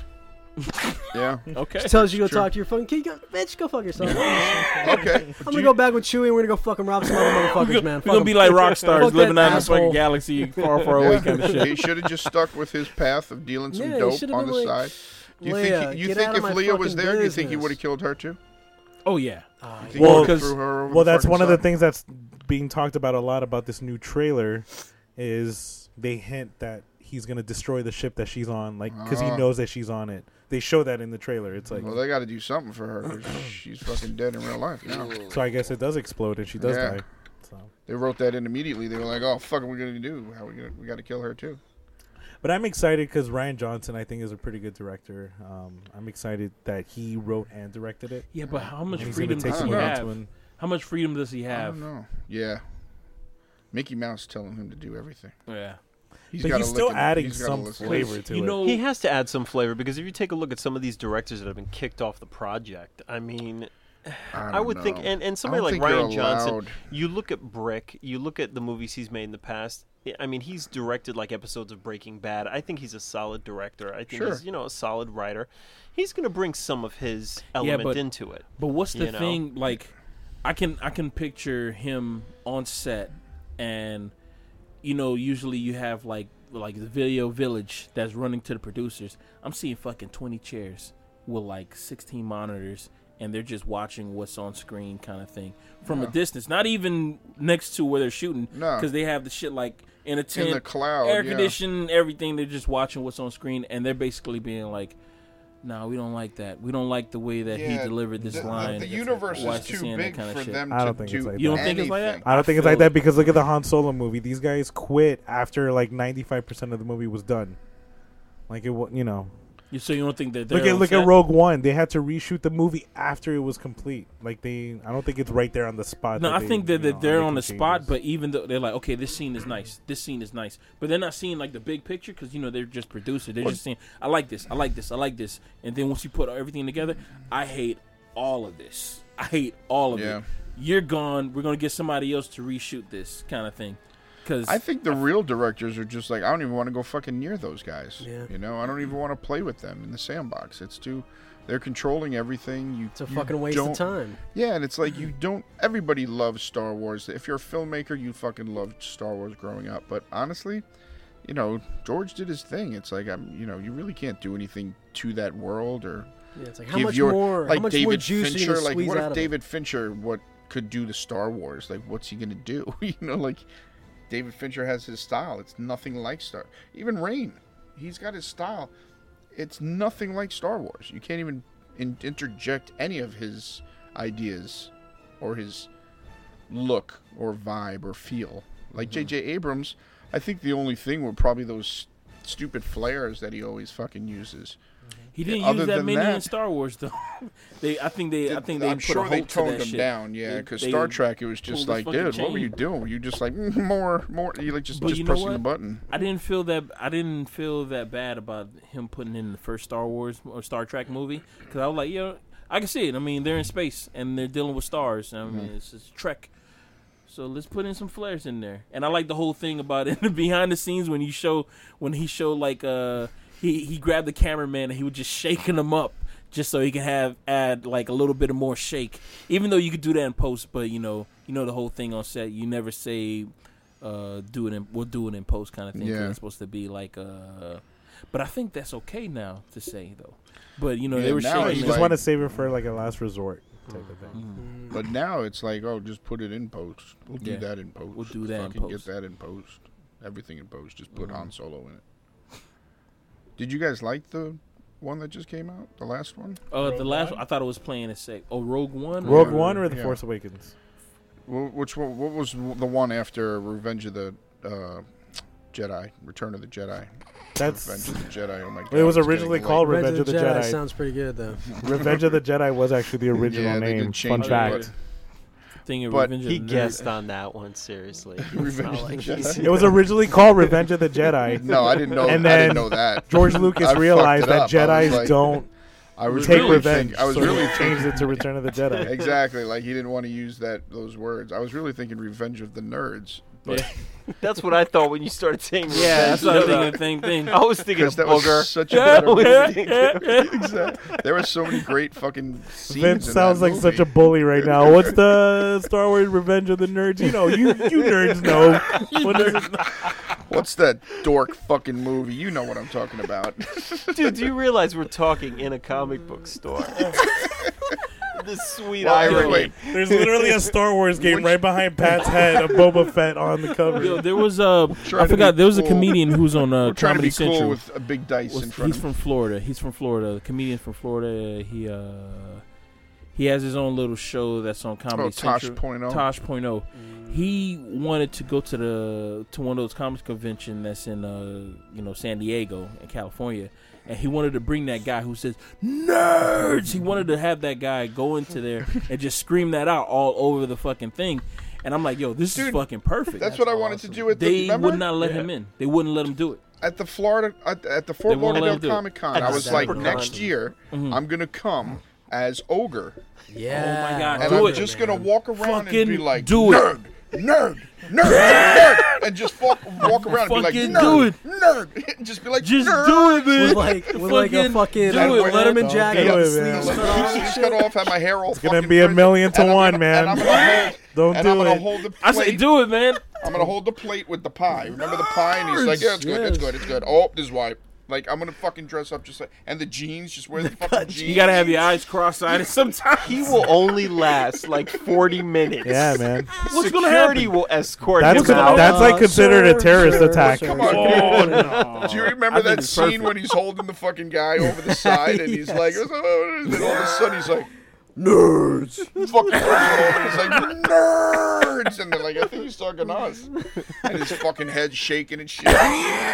Yeah. Okay, She tells you to go Sure. talk to your fucking kid. You go, bitch, go fuck yourself. I'm Okay. gonna go back with Chewie. and We're gonna go fucking rob some other we're motherfuckers, man. Fuck gonna 'em. be like rock stars Fuck that living out in a asshole. fucking galaxy far, far away, Yeah. kind of He shit. should have just stuck with his path of dealing some Yeah, he dope should've on the been like, side. Do you think, "Leia, he, you get think out of if my Leah was fucking there, do you think he business." would have killed her too? Oh yeah, Ah, yeah. You think he Well, would've 'cause- threw her over well, the that's fucking one of the side? things that's being talked about a lot about this new trailer is they hint that he's gonna destroy the ship that she's on, like because he Ah. knows that she's on it. They show that in the trailer. It's like Well, they got to do something for her. 'cause she's fucking dead in real life now. so. I guess it does explode and she does Yeah. die. So. They wrote that in immediately. They were like, "Oh fuck, what are we gonna do? How we gonna? We got to kill her too." But I'm excited because Ryan Johnson, I think, is a pretty good director. Um, I'm excited that he wrote and directed it. Yeah, but how much And he's gonna freedom take does he someone else have? when- How much freedom does he I have? don't know. Yeah, Mickey Mouse telling him to do everything. Yeah. He's but gotta he's still lick it. adding He's gotta some lick it. flavor to You it. know, He has to add some flavor because if you take a look at some of these directors that have been kicked off the project, I mean, I, I would think, and, and somebody like Ryan Johnson, you look at Brick, you look at the movies he's made in the past. I- I mean, he's directed like episodes of Breaking Bad. I think he's a solid director. I think Sure. he's, you know, a solid writer. He's going to bring some of his element but- into it. But what's the you know? thing? Like, I can I can picture him on set, and you know, usually you have like like the video village that's running to the producers. I'm seeing fucking twenty chairs with like sixteen monitors, and they're just watching what's on screen, kind of thing, from a distance. Not even next to where they're shooting, No. because they have the shit like in a tent, cloud, air yeah. conditioning, everything. They're just watching what's on screen, and they're basically being like. No, we don't like that. We don't like the way that he delivered this the, line. The, universe Why is he too saying that big kinda for shit? them I to don't think it's do. like that. You don't think it's like that? anything. I don't think it's feel like that it. because look at the Han Solo movie. These guys quit after like 95% of the movie was done. Like it, wa- you know. You- So you don't think that they're Look at on look set? at Rogue One. They had to reshoot the movie after it was complete. Like they, I don't think it's right there on the spot. No, I they, think you that, that know, they're making on the spot, changes. but even though they're like, okay, this scene is nice, this scene is nice, but they're not seeing like the big picture because you know they're just producer. They're just saying, I like this, I like this, I like this, and then once you put everything together, I hate all of this. I hate all of Yeah. it. You're gone. We're gonna get somebody else to reshoot this kind of thing. Because I think the real directors are just like, I don't even want to go fucking near those guys. Yeah. You know, I don't even want to play with them in the sandbox. It's too. They're controlling everything. You, It's a you fucking waste of don't- time. Yeah, and it's like you don't. Everybody loves Star Wars. If you're a filmmaker, you fucking loved Star Wars growing up. But honestly, you know, George did his thing. It's like I'm. You know, you really can't do anything to that world or Yeah, it's like how give much your more, like how much David more juice Fincher. are you gonna like squeeze what out if of it? David Fincher what could do to Star Wars? Like what's he gonna do? you know, like David Fincher has his style. It's nothing like Star. Even Rain, he's got his style. It's nothing like Star Wars. You can't even in- interject any of his ideas or his look or vibe or feel. Mm-hmm. Like J.J. Abrams, I think the only thing were probably those stupid flares that he always fucking uses. he didn't other use that than many in that- Star Wars though. they, I think they, I think they am put sure a they hold to toned that them shit. down, yeah. They- Because they- Star Trek, it was just pulled the like, fucking dude, what were chain. you doing? Were you just like "Mm, more, more? You like just, But just you know pressing the what? button? I didn't feel that I didn't feel that bad about him putting in the first Star Wars or Star Trek movie because I was like, yo, I can see it. I mean, they're in space and they're dealing with stars. I Mm-hmm. mean, it's just Trek. So let's put in some flares in there. And I like the whole thing about in the behind the scenes when you show when he showed like uh he he grabbed the cameraman and he was just shaking him up just so he can have add like a little bit of more shake. Even though you could do that in post, but you know you know the whole thing on set. You never say uh do it in we'll do it in post kind of thing. 'cause Yeah. It's supposed to be like uh. But I think that's okay now to say though. But you know they Yeah, were now You shaking. it's him. just like- want to save it for like a last resort type of thing. Mm-hmm. But now it's like, oh, just put it in post. We'll do Yeah. that in post. We'll do that in Fucking post. Mm. Get that in post. Everything in post. Just put Han Solo in it. Did you guys like the one that just came out? The last one? Uh, the last I thought it was playing it safe. Oh, Rogue One. Rogue or- One or The Yeah. Force Awakens? Wh- Which one, what was the one after Revenge of the uh, Jedi? Return of the Jedi. Revenge That's of the Jedi. Oh my god. it was it's getting originally late. called Revenge, Revenge of the Jedi. sounds pretty good though. Revenge of the Jedi was actually the original Yeah, they did name. Fun change it, fact. but- thing of But Revenge of He the Nerds. guessed on that one, seriously. It's not Revenge of like the he's- It was originally called Revenge of the Jedi. No, I didn't know. And I then didn't know that. George I Lucas fucked it realized that up. I was Jedi's like- don't I was take really revenge. think- I was so really he thinking changed it to Return of the Jedi. exactly like he didn't want to use that those words. I was really thinking Revenge of the Nerds, but Yeah. That's what I thought when you started saying. Yeah, that's what I'm Revenge of thinking. the Same thing. Oh, the- I was thinking of because that was Booger. such a better was movie. Exactly. There were so many great fucking scenes. in Vince that sounds like such a movie. bully right now. What's the Star Wars Revenge of the Nerds? You know, you you nerds know. What is it? What's that dork fucking movie? You know what I'm talking about. Dude, do you realize we're talking in a comic book store? this sweet Well, irony. anyway, There's literally a Star Wars game right behind Pat's head of Boba Fett on the cover. Yo, there was uh, Trying I to forgot be there was a cool. comedian who's on uh, We're trying to Comedy be Central. cool with a big dice Was- in front he's of from Florida. He's from Florida. The comedian from Florida. He uh, he has his own little show that's on Comedy Oh, Tosh Central. Point oh. Tosh Point oh. He wanted to go to the to one of those comics convention that's in uh you know San Diego in California, and he wanted to bring that guy who says nerds. He wanted to have that guy go into there and just scream that out all over the fucking thing. And I'm like, yo, this is Dude, fucking perfect. That's, what I wanted to do at the they remember? would not let him in. They wouldn't let him do it. at the Florida at, at the Fort They won't let Lauderdale him do it. Mm-hmm. Comic Con. At I the was like, Supercon. next year I'm gonna come as ogre, Yeah. Oh my God, and Do I'm it, just man. gonna walk around Fucking and be like, do it. nerd, nerd, nerd, nerd, and just walk walk around and be Fucking like, nerd, do nerd, and just be like, Just nerd. do it, man. With like, with like a Fucking fucking do uh, it, man. Letterman jacket. Do with it, the man. sleeves Like, cut off and just shit. cut off, have my hair all. It's gonna be a million to one, man. And I'm gonna hold, Don't and do I'm gonna it. Hold the I say, plate. do it, man. I'm gonna hold the plate with the pie. Remember the pie? And he's like, yeah, it's good, it's good, it's good. Oh, this is why. Like I'm gonna fucking dress up just like and the jeans, just wear the fucking jeans. You gotta have your eyes cross-eyed sometimes. He will only last like 40 minutes. Yeah, man. What's gonna Security happen? will escort That's him out. that's like Uh, considered a sir, terrorist sir, attack. sir, Come on. sir. Oh, no. Do you remember I think that it's scene perfect. when he's holding the fucking guy over the side and he's like, "Oh," and then all of a sudden he's like, Nerds. fucking nerds. He's like, nerds. And they're like, I think he's talking to us. And his fucking head shaking and shit. Dude,